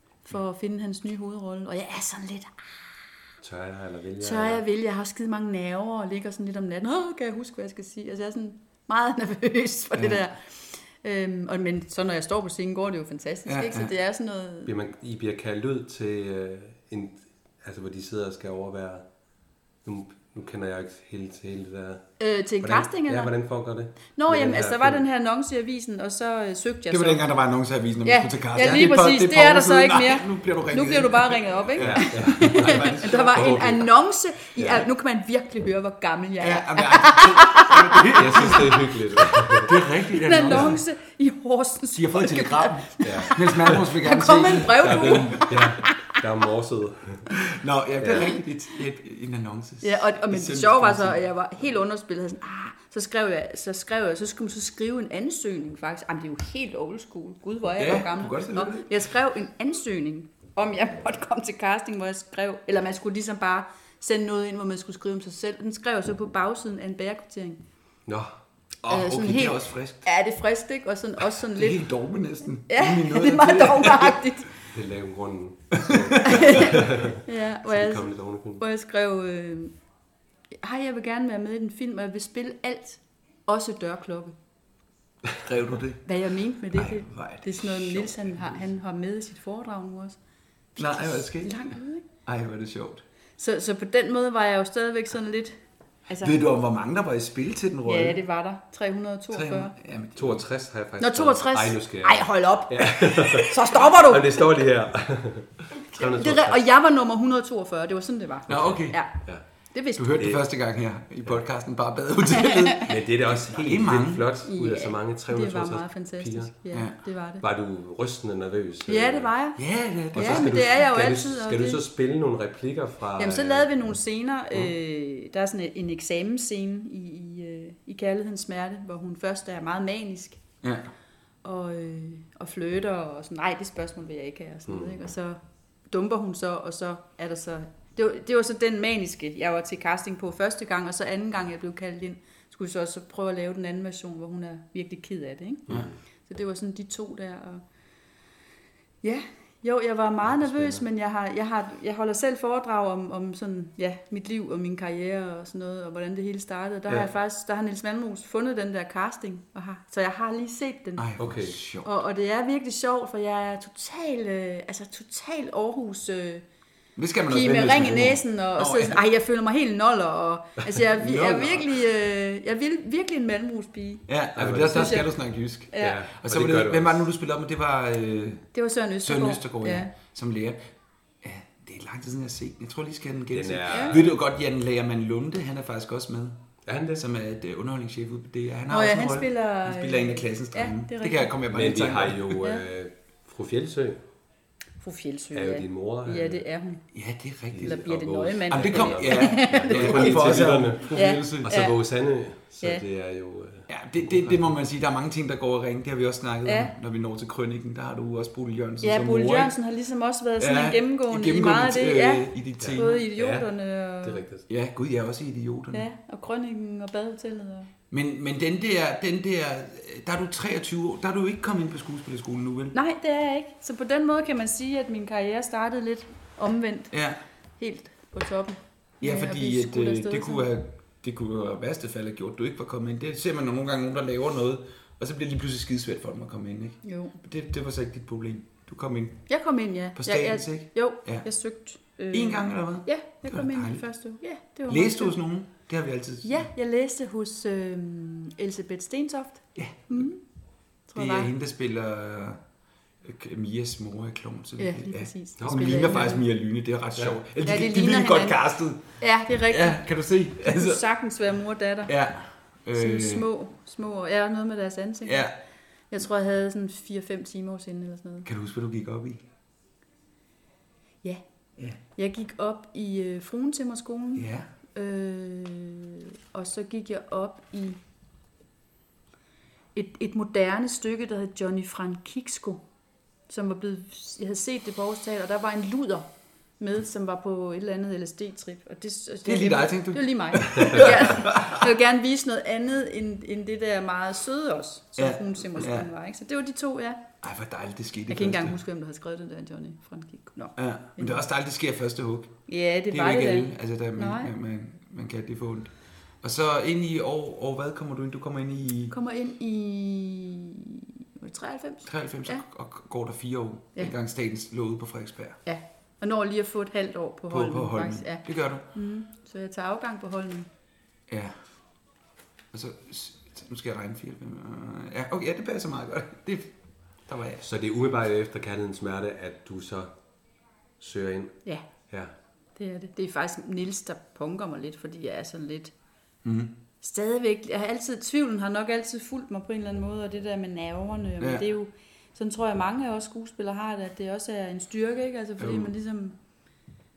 for at finde hans nye hovedrolle. Og jeg er sådan lidt, Tør jeg eller vil jeg? tør jeg vil, jeg har skide mange nerver og ligger sådan lidt om natten. Åh, kan jeg huske, hvad jeg skal sige? Altså, jeg er sådan meget nervøs for ja. det der. Øhm, og, men så når jeg står på scenen, går det jo fantastisk, Ja, ja, ikke? Så ja. det er sådan noget... Bliver man, I bliver kaldt ud til øh, en... Altså, hvor de sidder og skal overvære... Nu, nu kender jeg ikke helt til hele det der... Øh, til en Hvordan, casting, eller? Ja, hvordan foregår det? Nå, Med jamen, den altså, her der var film. den her annonce i avisen, og så øh, søgte jeg Det var så. dengang, der var annoncer i avisen, når Ja, man skulle til casting. ja, lige et par- præcis. et Det par er år der så siden. ikke Nej, mere. Nu bliver du ringet Nu bliver du ind. bare ringet op, ikke? Ja, Ja. ja. Der var en Okay. annonce. I, ja. Nu kan man virkelig høre, hvor gammel jeg ja er. men, ej, Jeg synes, det er hyggeligt. det er rigtigt. En annonce i Horsens. De har fået et telegram. Ja. Niels Malmros vil Der gerne se kom en det. Der er, brevdue. den, ja, der er morset. Nå, ja, det er rigtigt. Et, et, en annonce. Ja, og, og men Det er det sjove var sindssygt. så, at jeg var helt underspillet. Jeg var Sådan, ah, så skrev jeg, så skrev jeg, så skulle man så skrive en ansøgning faktisk. Jamen, det er jo helt old school. Gud, hvor er jeg Ja, ja, gammel. du kan godt se Nå, det. jeg skrev en ansøgning, om jeg måtte komme til casting, hvor jeg skrev, eller man skulle ligesom bare sende noget ind, hvor man skulle skrive om sig selv. Den skrev jeg så på bagsiden af en bærekvartering. Nå, Åh, Øh, sådan okay, det er helt- også frisk. Ja, det er frisk, ikke? Og sådan, også sådan Det er lidt... helt dogme næsten. Ja, Uden i noget det er af meget dogmagtigt. det lavede grunden. Ja, hvor Det jeg, kom lidt oven i hunden. hvor jeg skrev, øh, hej, jeg vil gerne være med i den film, og jeg vil spille alt, også dørklokke. Skrev du det? Hvad jeg mente med det, Ej, det, hvor er det det er sådan noget, sjovt. Niels han har, han har med i sit foredrag nu også. Nej, hvor er det sket? Langt ude, ikke? Ej, hvor er det sjovt. Så, så på den måde var jeg jo stadigvæk sådan lidt... Altså, Ved du om, hvor mange der var i spil til den rolle? ja, det var der. 342. Jamen, 62 har jeg faktisk. Nå, 62. Ej, nu skal jeg. Ej, hold op. Ja. så stopper du. Og det står lige her. Det, er re- 362. og jeg var nummer 142. Det var sådan, det var. Nå, okay. Ja, Ja. det vidste Du hørte det Det- første gang her i podcasten, bare badehotellet. Men det er da også er helt vildt mange. flot ud af så mange Det var 362 meget fantastisk. piger. Ja, Ja. det var det. Var du rystende nervøs? øh, Ja, det var jeg. ja, det er det. Og så Ja, skal men du- det er jeg jo skal altid, Du, og skal du det- så spille nogle replikker fra... Jamen, så øh, lavede vi nogle scener. Øh, der er sådan en, en eksamensscene i, i, øh, i Kærlighedens Smerte, hvor hun først er meget manisk Ja. og, øh, og flytter og sådan, nej, det spørgsmål vil jeg ikke have, og sådan noget, ikke? Og så dumper hun så, og så er der så... Det var, det var så den maniske, jeg var til casting på første gang, og så anden gang, jeg blev kaldt ind, skulle vi så også prøve at lave den anden version, hvor hun er virkelig ked af det, ikke? Ja. Så det var sådan de to der, og... Ja, jo, jeg var meget nervøs, men jeg, har, jeg, har, jeg holder selv foredrag om, om sådan, ja, mit liv og min karriere og sådan noget, og hvordan det hele startede. Og Der ja. Ja. har jeg faktisk, der har Niels Malmos fundet den der casting, og har, så jeg har lige set den. Ej, okay. Okay. sjovt. Og, og det er virkelig sjovt, for jeg er total, øh, altså total Aarhus øh, Det skal man også pige med vende, ring i hvis man- næsen, og, og Nå, så sådan, ej, jeg føler mig helt noller, og altså jeg er, vi- jeg er virkelig, øh, jeg er vir- virkelig en malmorspige. Ja, ja men der, der synes skal jeg- du snakke jysk. Ja. Og så var gør det, du hvem var det også. nu, du spillede op med? Det var øh, Det var Søren Østergaard. Søren Østergaard, ja. som lærer. Ja, det er lang tid siden, jeg har set den. Jeg tror lige, skal den gense. Den er- Ved du godt, Jan Lagermann Lunde, han er faktisk også med. Er han det? Som er et øh, underholdningschef ude på DR. Han har Nå også ja, en han rolle. spiller, Han spiller en af øh, klassens ja, drenge. det er det kan jeg komme jeg bare Men vi lige har jo... Ja. Øh, fru Fjeldsø Fru Fjeldsø, er jo din mor. Ja, det er hun. Ja, det er rigtigt. Eller bliver det Og vores- nøglemand? øh, Jamen, det kom... Ja, Det er kun lige til lytterne. Fru Ja. Nielsen. øh, Og så Ja. Våge Sande, så Ja. det er jo... øh, Ja, det, det, det, må man sige. Der er mange ting, der går og ringe. Det har vi også snakket Ja. ja. om, når vi når til krønningen. Der har du også Bolig Jørgensen Ja, som Bolle mor. ikke? Jørgensen har ligesom også været sådan en gennemgående, gennemgående i meget af det. øh, Ja, i dit tema. både idioterne og, Det er rigtigt. Ja, gud, jeg er også i idioterne. ja, og Grønningen og Badehotellet. Og, Men, men den der, den der, øh, der er du 23 år, der er du ikke kommet ind på skuespillerskolen nu, vel? nej, det er jeg ikke. Så på den måde kan man sige, at min karriere startede lidt omvendt, Ja, helt på toppen. ja med at fordi blive at, skudt øh, afsted det, sådan. kunne have, det kunne have i værste fald have gjort, at du ikke var kommet ind. Det ser man jo nogle gange, nogen der laver noget, og så bliver det lige pludselig skidesvært for dem at komme ind, ikke? Jo. Det, det var så ikke dit problem. Du kom ind Jeg kom ind, ja. på Jeg- jeg- statens, ikke? Jo, Ja. ja. jeg søgte. Øh, En gang eller hvad? Ja, Det jeg var kom ind dejligt. i første uge. Ja, det var meget Læste du fedt. hos nogen? Det har vi altid. Ja, jeg læste hos øh, Elisabeth Stentoft. Ja. Mm. Tror Det jeg er var. hende, der spiller øh, k- Mias mor i Klovn. så Ja, det- lige præcis. Nå, Det hun spiller ligner hende. faktisk Mia Lyne, det er ret sjovt. Ja. Ja, de, det de, ligner ligner godt hinanden. castet. Ja, det er rigtigt. Ja, Ja, kan du se? altså. Du kunne sagtens være mor og datter. ja. øh, Sådan små, små, ja, noget med deres ansigt. Ja. Jeg tror, jeg havde sådan 4-5 timer hos hende eller sådan noget. Kan du huske, hvad du gik op i? Ja. Ja. Jeg gik op i øh, fruentimmerskolen, Ja. øh, og så gik jeg op i et, et moderne stykke, der hed Johnny Francisco, som var blevet, jeg havde set det på Aarhus Teater, og der var en luder med, som var på et eller andet LSD-trip. Og det, Det er lige dig, tænkte du? Det var lige mig. Jeg vil gerne, jeg vil gerne vise noget andet, end, end det der meget søde også, som Ja. ja. hun simpelthen Ja. ja. var. Ikke? Så det var de to, ja. Ej, hvor dejligt det skete. i Jeg kan ikke engang første. huske, hvem der havde skrevet den der Johnny Francisco. Nå. Ja, men det er også dejligt, det sker i første hug. Det, Ja, det, det er var jo det ikke da. alle. Altså, der, man, Nej. man, man, man kan det få ondt. Og så ind i år, år, hvad kommer du ind? Du kommer ind i Kommer ind i... var det 93? 93 Ja. og, og går der fire år. Ja. Ja. Dengang statens lå ude på Frederiksberg. Ja. Og når lige at få et halvt år på På, Holmen. på Holmen. faktisk. Ja. Det gør du. Mm. Så jeg tager afgang på Holmen. Ja. Og så, s- nu skal jeg regne 4, 5, ja, okay, ja, det passer meget godt. Det, der var jeg. Så det er umiddelbart efter kærlighedens smerte, at du så søger ind. Ja, Ja. det er det. Det er faktisk Nils der punker mig lidt, fordi jeg er sådan lidt... Mm. Stadigvæk, jeg har altid, tvivlen har nok altid fulgt mig på en eller anden måde, og det der med nerverne, ja. men Ja. det er jo, sådan tror jeg mange af os skuespillere har det, at det også er en styrke, ikke? Altså fordi Jo. man ligesom